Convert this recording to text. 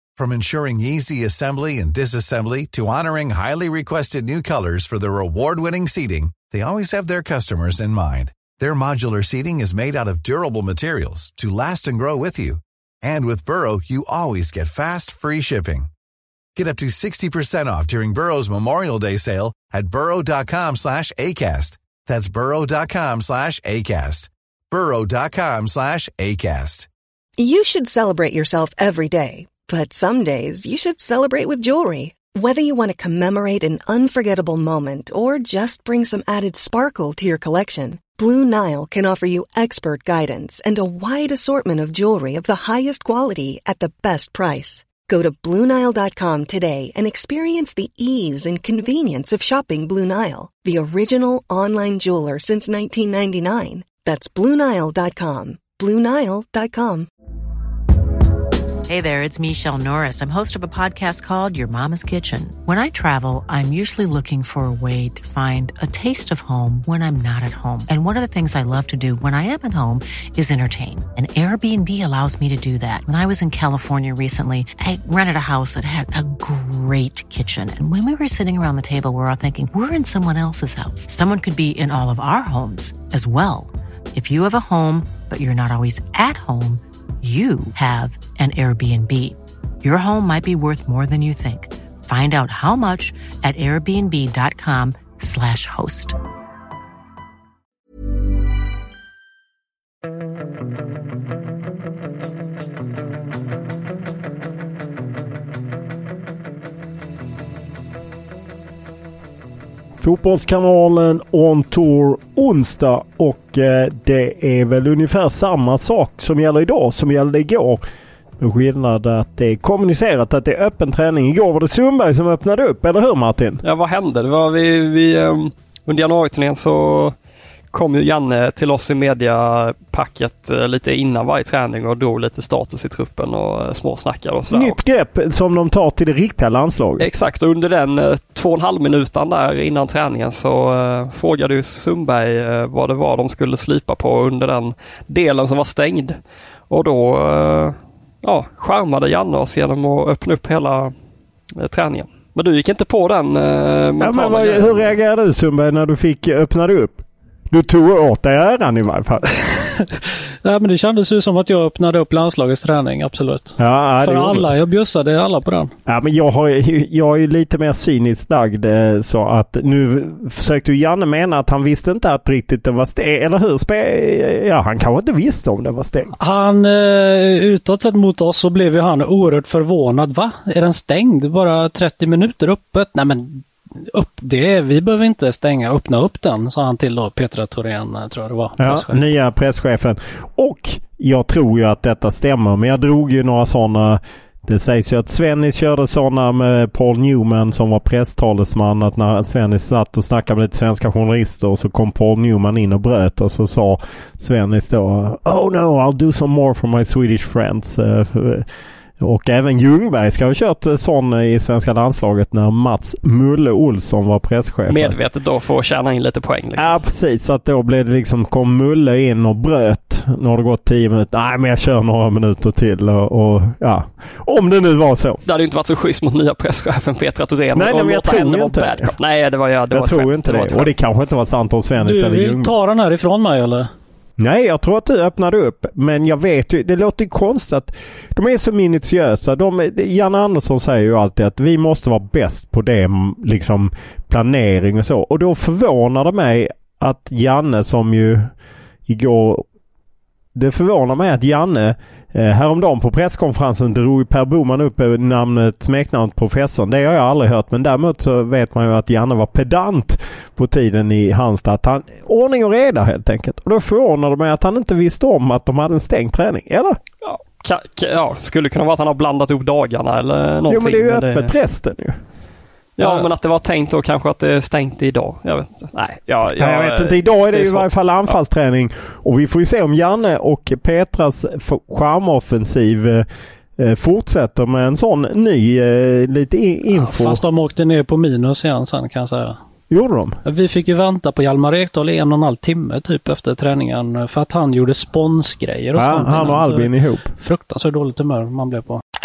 From ensuring easy assembly and disassembly to honoring highly requested new colors for their award-winning seating, they always have their customers in mind. Their modular seating is made out of durable materials to last and grow with you. And with Burrow, you always get fast, free shipping. Get up to 60% off during Burrow's Memorial Day sale at burrow.com slash ACAST. That's burrow.com slash ACAST. burrow.com slash ACAST. You should celebrate yourself every day, but some days you should celebrate with jewelry. Whether you want to commemorate an unforgettable moment or just bring some added sparkle to your collection, Blue Nile can offer you expert guidance and a wide assortment of jewelry of the highest quality at the best price. Go to BlueNile.com today and experience the ease and convenience of shopping Blue Nile, the original online jeweler since 1999. That's BlueNile.com. BlueNile.com. Hey there, it's Michelle Norris. I'm host of a podcast called Your Mama's Kitchen. When I travel, I'm usually looking for a way to find a taste of home when I'm not at home. And one of the things I love to do when I am at home is entertain. And Airbnb allows me to do that. When I was in California recently, I rented a house that had a great kitchen. And when we were sitting around the table, we were all thinking, we're in someone else's house. Someone could be in all of our homes as well. If you have a home, but you're not always at home, you have an Airbnb. Your home might be worth more than you think. Find out how much at airbnb.com/slash host. Fotbollskanalen On Tour onsdag och eh, det är väl ungefär samma sak som gäller idag som gällde igår. Med skillnad att det är kommunicerat att det är öppen träning. Igår var det Sundberg som öppnade upp, eller hur Martin? Ja, vad hände? Det var vi, vi um, under januariturnén så kom ju Janne till oss i mediapacket uh, lite innan varje träning och drog lite status i truppen och uh, småsnackade och sådär. Nytt grepp som de tar till det riktiga landslaget. Exakt och under den uh, två och en halv minutan där innan träningen så uh, frågade ju Sundberg uh, vad det var de skulle slipa på under den delen som var stängd. Och då uh, ja, charmade Janne oss genom att öppna upp hela träningen. Men du gick inte på den uh, ja, men vad, Hur reagerade du Sundberg när du fick öppna upp? Du tog åt dig äran i varje fall. Nej men det kändes ju som att jag öppnade upp landslagets träning, absolut. Ja, För alla, jag bjussade alla på den. Ja men jag, har, jag är ju lite mer cyniskt lagd så att nu försökte ju Janne mena att han visste inte att riktigt den var stängd. Eller hur? Spe ja han kanske inte visste om den var stängd. Han, eh, utåt sett mot oss så blev ju han oerhört förvånad. Va? Är den stängd? Bara 30 minuter öppet? Nej men upp det, vi behöver inte stänga, öppna upp den, sa han till då Petra Thorén, tror jag det var. Ja, nya presschefen. Och jag tror ju att detta stämmer, men jag drog ju några sådana det sägs ju att Svennis körde sådana med Paul Newman som var presstalesman. Att när Svennis satt och snackade med lite svenska journalister och så kom Paul Newman in och bröt och så sa Svennis då Oh no, I'll do some more for my Swedish friends. Och även Ljungberg ska ha kört sån i svenska landslaget när Mats Mulle Olsson var presschef. Medvetet då för att tjäna in lite poäng. Liksom. Ja precis, så att då blev det liksom, kom Mulle in och bröt. Nu har det gått tio minuter. Nej men jag kör några minuter till och, och ja. Om det nu var så. Det hade ju inte varit så schysst mot nya presschefen Petra Thorén. Nej, nej men jag tror inte det. Nej det var ja, det Jag var tror skämt. inte det. det. och det kanske inte var sant om Svennis Du eller vill Ljungberg. ta den här ifrån mig eller? Nej, jag tror att du öppnade upp. Men jag vet ju, det låter ju konstigt att de är så minutiösa. De, Janne Andersson säger ju alltid att vi måste vara bäst på det, mm, liksom planering och så. Och då förvånar det mig att Janne som ju igår det förvånar mig att Janne eh, häromdagen på presskonferensen drog Per Boman upp eh, namnet, smeknamnet professorn. Det har jag aldrig hört men däremot så vet man ju att Janne var pedant på tiden i Halmstad. Att han, ordning och reda helt enkelt. Och då förvånar det mig att han inte visste om att de hade en stängd träning. Eller? Ja, ja, skulle kunna vara att han har blandat ihop dagarna eller någonting. Jo men det är ju öppet resten ju. Ja, Ja. men att det var tänkt då kanske att det är stängt idag. Jag vet inte. Nej, ja, Ja, jag vet inte. Idag är det, är ju i varje fall anfallsträning. Och vi får ju se om Janne och Petras charmoffensiv eh, eh, fortsätter med en sån ny eh, lite i- Ja, info. fast de åkte ner på minus igen sen kan jag säga. Gjorde de? Vi fick ju vänta på Hjalmar Ekdal i en och en halv timme typ efter träningen för att han gjorde sponsgrejer och Ja, sånt. han och innan, så Albin ihop. Fruktansvärt dåligt humör man blev på.